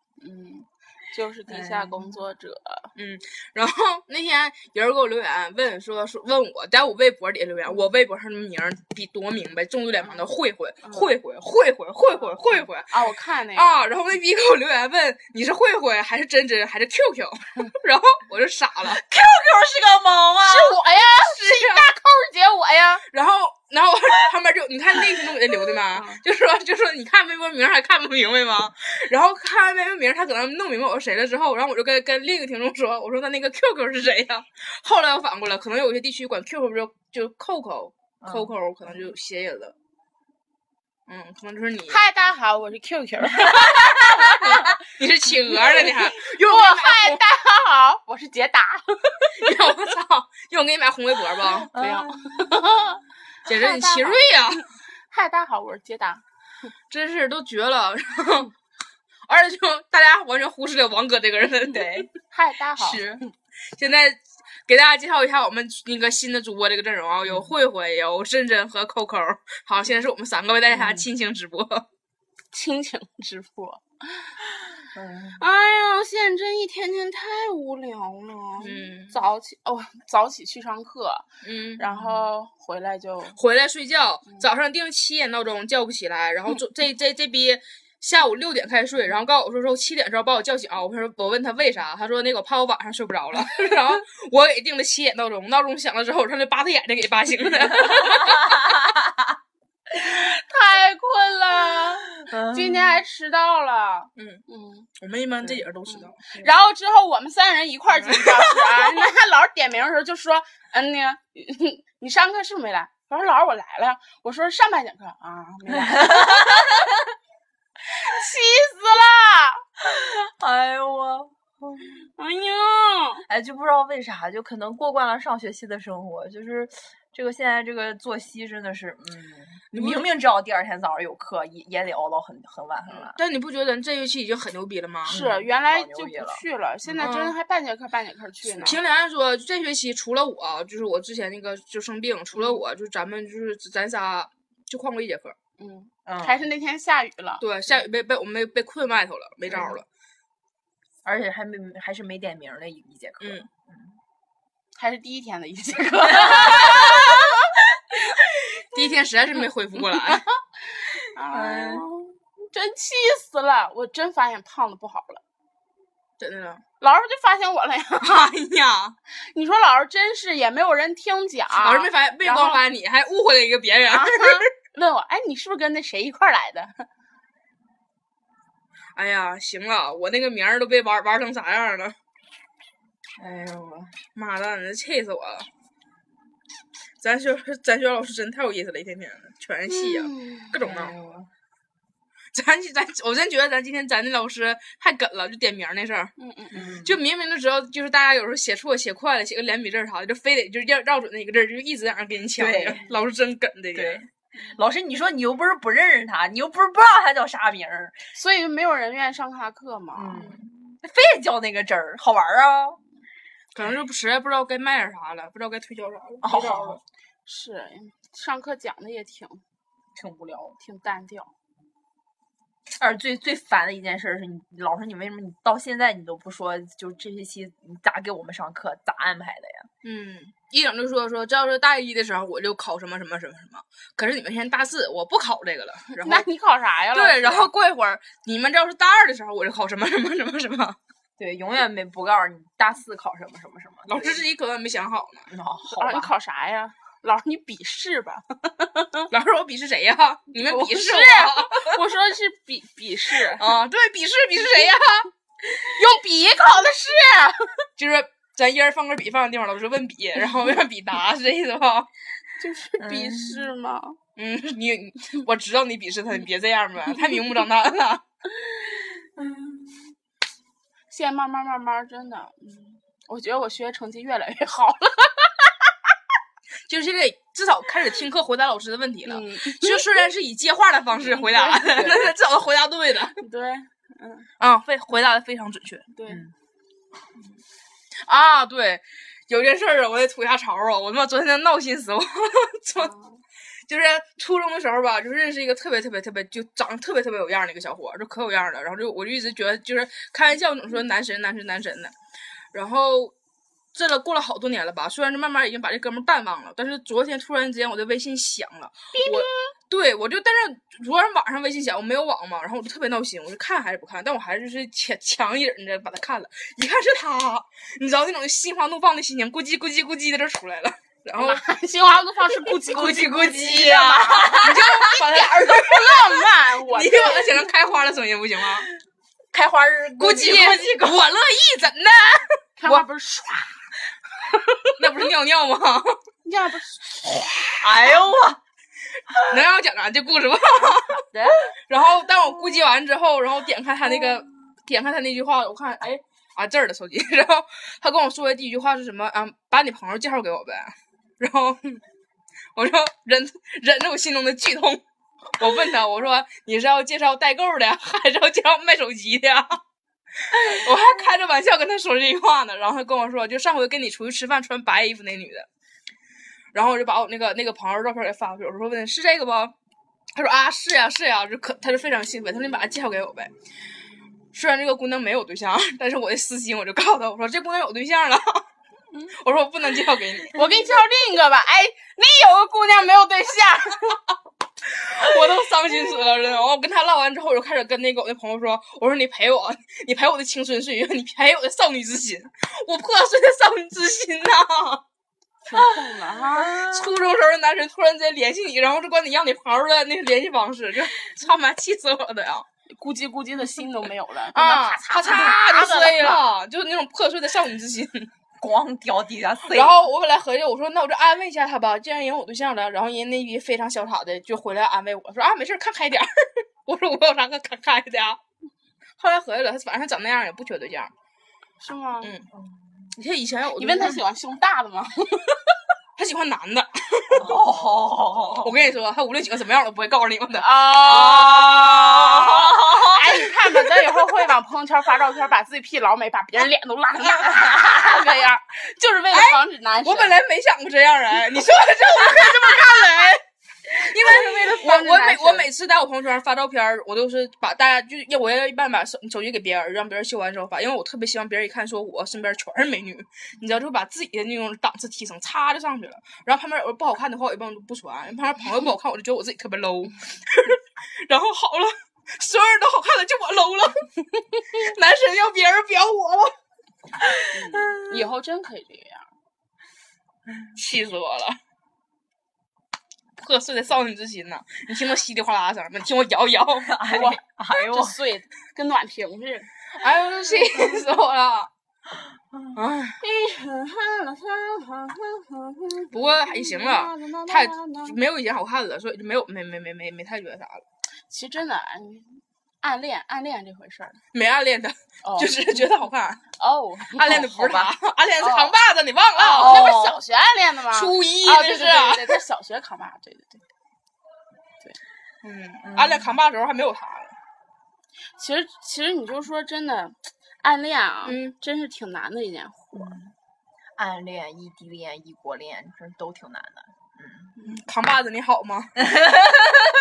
嗯，就是地下工作者。然后那天有人给我留言问说说问我在我微博底下留言，我微博上的名儿比多明白，众多脸旁的慧慧慧慧慧慧慧慧慧慧啊，我看那个，啊，然后那逼给我留言问你是慧慧还是真真还 是 QQ，然后我就傻了，就是个猫啊！是我呀，是一大扣儿姐我呀。然后然后我旁边就你看那天我给他留的吗？嗯就说就说你看微博名还看不明白吗？然后看完微博名，他可能弄明白我是谁了之后，然后我就跟跟另一个听众说，我说他那个 QQ 是谁呀、后来我反过来，可能有些地区管 QQ 就就 Coco 嗯 Coco 可能就谐音了，嗯，可能就是你，嗨，大家好，我是 QQ。你是企鹅了，你还用我我给嗨，大家好，我是杰达。你买红，我操，用我给你买红围脖吧，嗯不 要，简直你奇瑞呀、嗨，大家好，我是杰达。真是都绝了，然后而且就大家完全忽视了王哥这个人，对，嗨，大家好。是。现在给大家介绍一下我们那个新的主播这个阵容啊，有慧慧，有珍珍和扣扣。好，现在是我们三个为大家亲情直播。嗯亲情直播。 嗯哎呀，现在真一天天太无聊了。嗯早起哦，早起去上课，嗯，然后回来就回来睡觉，早上定七点闹钟叫不起来，然后这这这这逼。下午六点开睡，然后告诉我说说七点的时候把我叫醒啊，我说我问他为啥，他说那个我怕我晚上睡不着了， 然后我给定的七点闹钟，闹钟响了之后，我让那扒他眼睛给扒醒 的。太困了，嗯今天还迟到了。嗯嗯，我们一般这几个人都迟到，然后之后我们三人一块儿进教室 啊，那他老师点名的时候就说，嗯，那个 你上课是不是没来？我说老师我来了，我说上半节课啊没来， 气死了！哎呦我，哎呀，哎，就不知道为啥，就可能过惯了上学期的生活，就是这个现在这个作息真的是，嗯，你明明知道第二天早上有课，也也得熬到很很晚很晚。但你不觉得咱这学期已经很牛逼了吗？是嗯原来老牛就不逼了去了，现在嗯真还半节课半节课去呢。凭良心说，这学期除了我，就是我之前那个就生病，除了我，就咱们就是咱仨就旷过一节课。嗯，嗯，还是那天下雨了。对，下雨被被我们被被困外头了，没招儿了。而且还没还是没点名儿的一一节课。嗯还是第一天的一节 课。哎第一天实在是没恢复过 来。哎呦真气死了！我真发现胖子不好了，真的呢。老师就发现我了呀。 哎 呀，你说老师真是也没有人听讲，老师没发现，没然后光发现你，还误会了一个别人。啊问我，哎，你是不是跟那谁一块儿来的？哎呀，行了，我那个名儿都被玩玩成啥样了，哎呦我，妈蛋，你气死我了！咱学咱学校老师真太有意思了，一天天的全是戏呀、嗯各种闹哎。呦我，咱咱我真觉得咱今天咱那老师太梗了，就点名儿那事儿，嗯嗯，嗯，就明明都知道，就是大家有时候写错、写快了，写个两笔字儿啥的，就非得就是要绕准那一个字儿，就一直在那儿给你抢对。老师真梗这个对人，。老师，你说你又不是不认识他，你又不是不知道他叫啥名儿，所以没有人愿意上他课嘛。嗯，非得叫那个真儿，好玩儿啊！可能就不实在不知道该卖点啥了，不知道该推销啥了，好没招了。是，上课讲的也挺挺无聊的。挺单调。但是最最烦的一件事儿是你老师，你为什么你到现在你都不说，就这学期你咋给我们上课，咋安排的呀？嗯，一整就说说，这要是大一的时候我就考什么什么什么什么，可是你们现在大四，我不考这个了，然那后。你考啥呀？老对，师然后过一会儿你们这要是大二的时候，我就考什么什么什么什么，对，永远没不告诉你大四考什么什么什么。老师自己可能没想好哦，呢。好啊老师你吧，考啥呀？老师你笔试吧。老师，我鄙视谁呀、你们 鄙不视嗯是啊我我说的是笔笔试， 啊？对，鄙视鄙视谁呀、 用笔考的试。就是咱一人放根笔放个地方，老师问笔，然后让笔答，是这意思吧？ 就是笔嗯试吗？嗯，你你我知道你鄙视他，你别这样吧，太明目张胆了。 现在慢慢慢慢，真的，嗯，我觉得我学习成绩越来越好了。就是这个，至少开始听课回答老师的问题了。嗯， 就虽然是以接话的方式回答， 但是至少回答对了。 对啊，非回答的非常准确。对，嗯啊，对，有件事儿啊，我得吐一下槽啊！我他妈昨天闹心死我， 昨就是初中的时候吧，就认识一个特别特别特别就长得特别特别有样儿的一个小伙儿，就可有样儿了。然后就我就一直觉得就是开玩笑总说男神男神男神的，然后这了过了好多年了吧，虽然是慢慢已经把这哥们儿淡忘了，但是昨天突然之间我的微信响了，我对我就但是昨天晚上微信响，我没有网嘛，然后我就特别闹心，我是看还是不看，但我还是就是强强忍着把它看了，一看是他，你知道那种心花怒放的心情，咕叽咕叽咕叽的就出来了，然后。嗯新华怒放是咕叽咕咕叽叽咕咕叽叽呀、呀、你就把它耳朵，浪漫，我你就把它写成开花的声音不行吗？开花日咕叽咕叽，我乐意，怎的？看花不是唰，那不是尿尿吗？要不是哎呦我，能让我讲完这故事吗？对 然后，但我估计完之后，然后点开他那个，点开他那句话，我看，哎，啊这儿的手机。 然后他跟我说的第一句话是什么？啊，把你朋友介绍给我呗。然后我说忍忍着我心中的剧痛，我问他，我说你是要介绍代购的，还是要介绍卖手机的？ 我还开着玩笑跟他说这句话呢。然后他跟我说，就上回跟你出去吃饭穿白衣服那女的。然后我就把我那个那个朋友照片给发过去，我说问他是这个不？他说啊是呀、是呀、就可他就非常兴奋，他说你把她介绍给我呗。虽然这个姑娘没有对象，但是我的私心我就告诉他，我说这姑娘有对象了，我说我不能介绍给你，嗯我给你介绍另一个吧。哎，那有个姑娘没有对象， 我都伤心死了，真的。然后我跟他唠完之后，我就开始跟那个我那朋友说，我说你陪我，你陪我的青春岁月，你陪我的少女之心，我破碎的少女之心呐、挺痛的啊 哈。初中时候的男神突然之间联系你，然后就管你要你朋友的那个联系方式，就操妈气死我 的呀！咕叽咕叽的心都没有了，啊，咔咔嚓嚓嚓就的啊碎了，就是那种破碎的少女之心。咣掉地下碎然后我本来合计，我说那我就安慰一下他吧，既然人有对象了，然后人那逼非常潇洒的就回来安慰我说啊，没事儿，看开点儿。 我说我有啥可看开的呀？后来合计了，他反正长那样也不缺对象。是吗？嗯你看以前有你问他喜欢胸大的吗？他喜欢男的，哦，我跟你说，他无论喜欢什么样，我都不会告诉你们的。哦啊！哎，你看吧，咱以后会往朋友圈发照片，把自己 P 老美，把别人脸都拉成大 这样，就是为了防止男神。我本来没想过这样哎，你说的这我可这么看来。因防为止我我男每神我每次在我朋友圈发照片儿，我都是把大家就要我要一般把手手机给别人，让别人修完之后发，因为我特别希望别人一看说我身边全是美女，你知道就把自己的那种档次提升，嚓就上去了。然后旁边有人不好看的话，我一般都不传，因为旁边朋友不好看，我就觉得我自己特别 low。然后好了，所有人都好看了，就我 low 了， 男神要别人表我了，嗯以后真可以这样。气死我了！破碎的少女之心呐、你听我稀里哗啦声吗？你听我摇一摇，哎我哎呦这碎的跟暖瓶似 的。哎呦，气死我了！哎，不过还行 了，太没有以前好看了，所以就没有没没没没没太觉得啥了，其实真的，暗恋暗恋这回事儿，没暗恋的，哦就是觉得好看，哦， 暗恋的不是他，暗恋的是扛把子，你忘哦，了？那不是小学暗恋的吗？初一啊，那对对是，对 对，他小学扛把，对对对。嗯，暗恋扛把的时候还没有他呢，其实其实你就说真的，暗恋啊，嗯真是挺难的一件活。暗恋、异地恋、异国恋，这都挺难的。 扛把子你好吗？